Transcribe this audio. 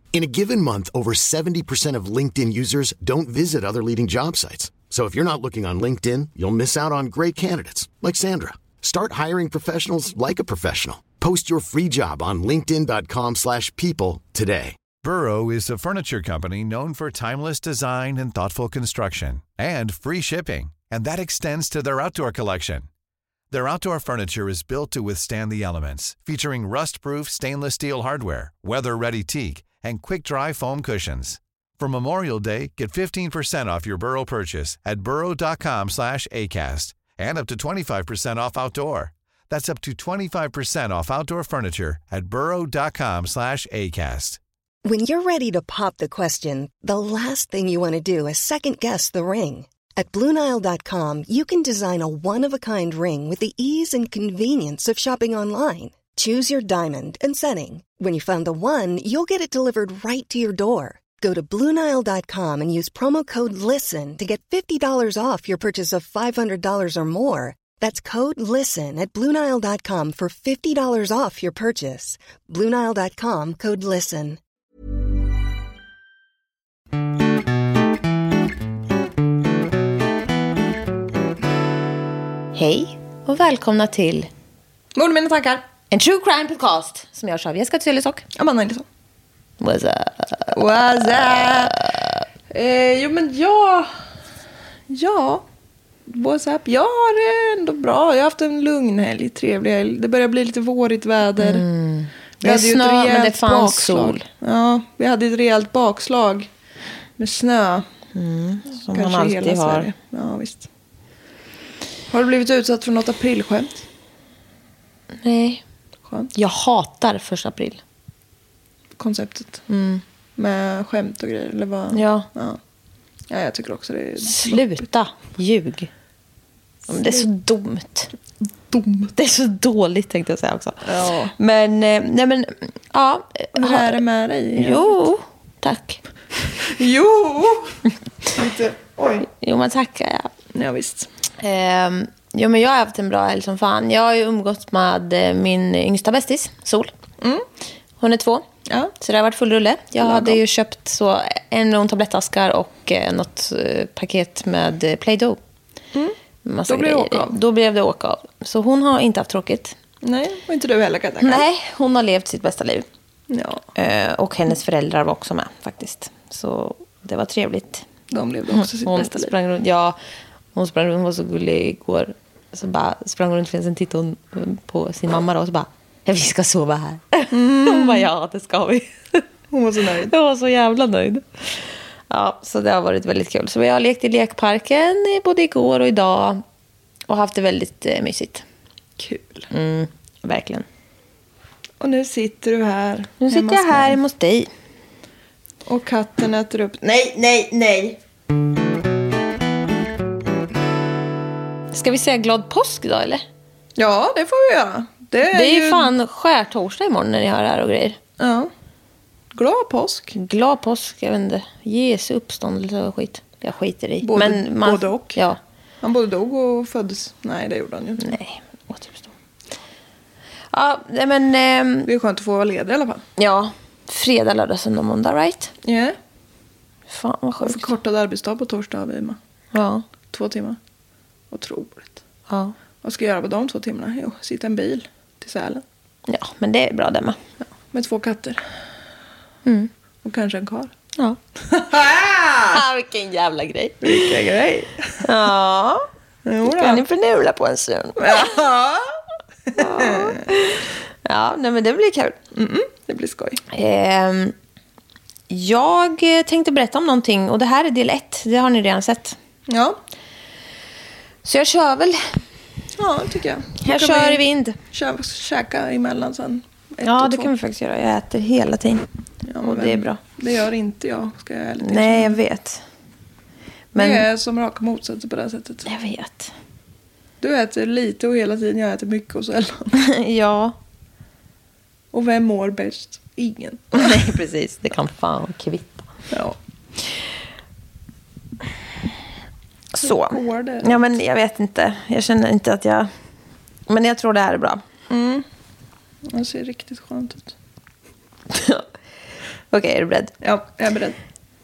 In a given month, over 70% of LinkedIn users don't visit other leading job sites. So if you're not looking on LinkedIn, you'll miss out on great candidates like Sandra. Start hiring professionals like a professional. Post your free job on linkedin.com/people slash people today. Burrow is a furniture company known for timeless design and thoughtful construction and free shipping, and that extends to their outdoor collection. Their outdoor furniture is built to withstand the elements, featuring rust-proof stainless steel hardware, weather-ready teak, and quick-dry foam cushions. For Memorial Day, get 15% off your Burrow purchase at burrow.com/acast and up to 25% off outdoor. That's up to 25% off outdoor furniture at burrow.com/acast. When you're ready to pop the question, the last thing you want to do is second guess the ring. At Bluenile.com, you can design a one of a kind ring with the ease and convenience of shopping online. Choose your diamond and setting. When you find the one, you'll get it delivered right to your door. Go to Bluenile.com and use promo code LISTEN to get $50 off your purchase of $500 or more. That's code LISTEN at Bluenile.com for $50 off your purchase. Bluenile.com code LISTEN. Hej och välkomna till Mord, mina tankar. en true crime podcast som görs av Jessica Tylesock. Amanda Andersson. What's up? What's up? Eh, jo, men jag... Ja. What's up? Jag har det ändå bra. Jag har haft en lugn helg, trevlig helg. Det börjar bli lite vårigt väder. Mm. Det är snö, men det rejält fanns sol. Ja, vi hade ett rejält bakslag med snö. Mm, Som Kanske man i hela alltid har. Sverige. Ja, visst. Har du blivit utsatt för något aprilskämt? Nej. Skönt. Jag hatar första april. Konceptet. Med skämt och grejer, eller vad? Mm. Ja. ja. Ja, jag tycker också det är... Sluta ljug. Ja, men Det är så dumt. Dumt. Det är så dåligt tänkte jag säga också. Ja. Men, eh, nej men, ja. eh, Hur ha- är det med dig? Jo, tack. Jo! Lite, oj. Jo, men tackar jag. Ja, visst. Ehm, ja, men jag har haft en bra helg som fan. Jag har ju umgått med eh, min yngsta bästis, Sol. Hon är två. Mm. Ja. Så det har varit full rulle. Jag hade ju köpt så en miljon tablettaskar och eh, något eh, paket med eh, Play-Doh. Massa Mm. Då blev det grejer. åka av. Då blev det åka av. Så hon har inte haft tråkigt. Nej, och inte du heller kan jag tänka. Nej, hon har levt sitt bästa liv. Ja, Eh, och hennes föräldrar var också med faktiskt. Så det var trevligt. de levde också sitt Mm, Hon bästa liv. sprang runt, ja, hon sprang runt, hon var så gullig igår. Så bara sprang hon runt och sen tittade hon mm, på sin mamma då, och så bara, ja, vi ska sova här. Hon bara, ja det ska vi. Hon var så nöjd. Jag var så jävla nöjd. Ja, så det har varit väldigt kul. Så vi har lekt i lekparken eh, både igår och idag och haft det väldigt eh, mysigt. Kul. Mm, verkligen. Och nu sitter du här. Nu hemma sitter jag hos här mig. hemma hos dig. Och katten äter upp... Nej, nej, nej! Ska vi säga glad påsk då eller? Ja, det får vi göra. Det är, Det är ju fan skärtorsdag imorgon när ni hör det här och grejer. Ja. Glad påsk. Glad påsk, jag vet inte. Jesu uppståndelse och skit. Jag skiter i. Både- både och. Ja. Han både dog och föddes. Nej, det gjorde han ju inte. Nej, återuppstå. Ja, nej men... ehm, Det är skönt att få vara ledig i alla fall. ja. Fredag, lördag, söndag, måndag, right? Ja. Fan vad Och sjukt. förkortad arbetsdag på torsdag har vi med. Ja. Två timmar. Otroligt. ja. Vad ska jag göra på de två timmarna? Jo, sitta i en bil till Sälen. Ja, men det är bra det med. Med två katter. Och kanske en karl. Ja. ah, vilken jävla grej. Vilken grej! Ja. Jo Kan ni då. förnula på en stund? Ja. Ja, nej men det blir kul. Mm, det blir skoj. Ehm, jag eh, tänkte berätta om någonting och det här är del ett. Det har ni redan sett. Ja, Så jag kör väl. ja det tycker jag. Då Jag kan kör i vi vind. Kö- käka emellan sen. Ett Ja, och det två. kan vi faktiskt göra. Jag äter hela tiden. Ja, men och det är vem- bra. Det gör inte jag, ska jag ärligt Nej, jag erkänna. vet. Det liksom- Men är som raka motsatser på det här sättet. jag vet. Du äter lite och hela tiden, jag äter mycket och sällan. ja, Och vem mår bäst? ingen. Nej, precis. Det kan fan kvitta. Ja. Så. Hur går det? Ja, men jag vet inte. Jag känner inte att jag... Men jag tror det här är bra. Det ser riktigt skönt ut. Okej, är du beredd? Ja, jag är beredd.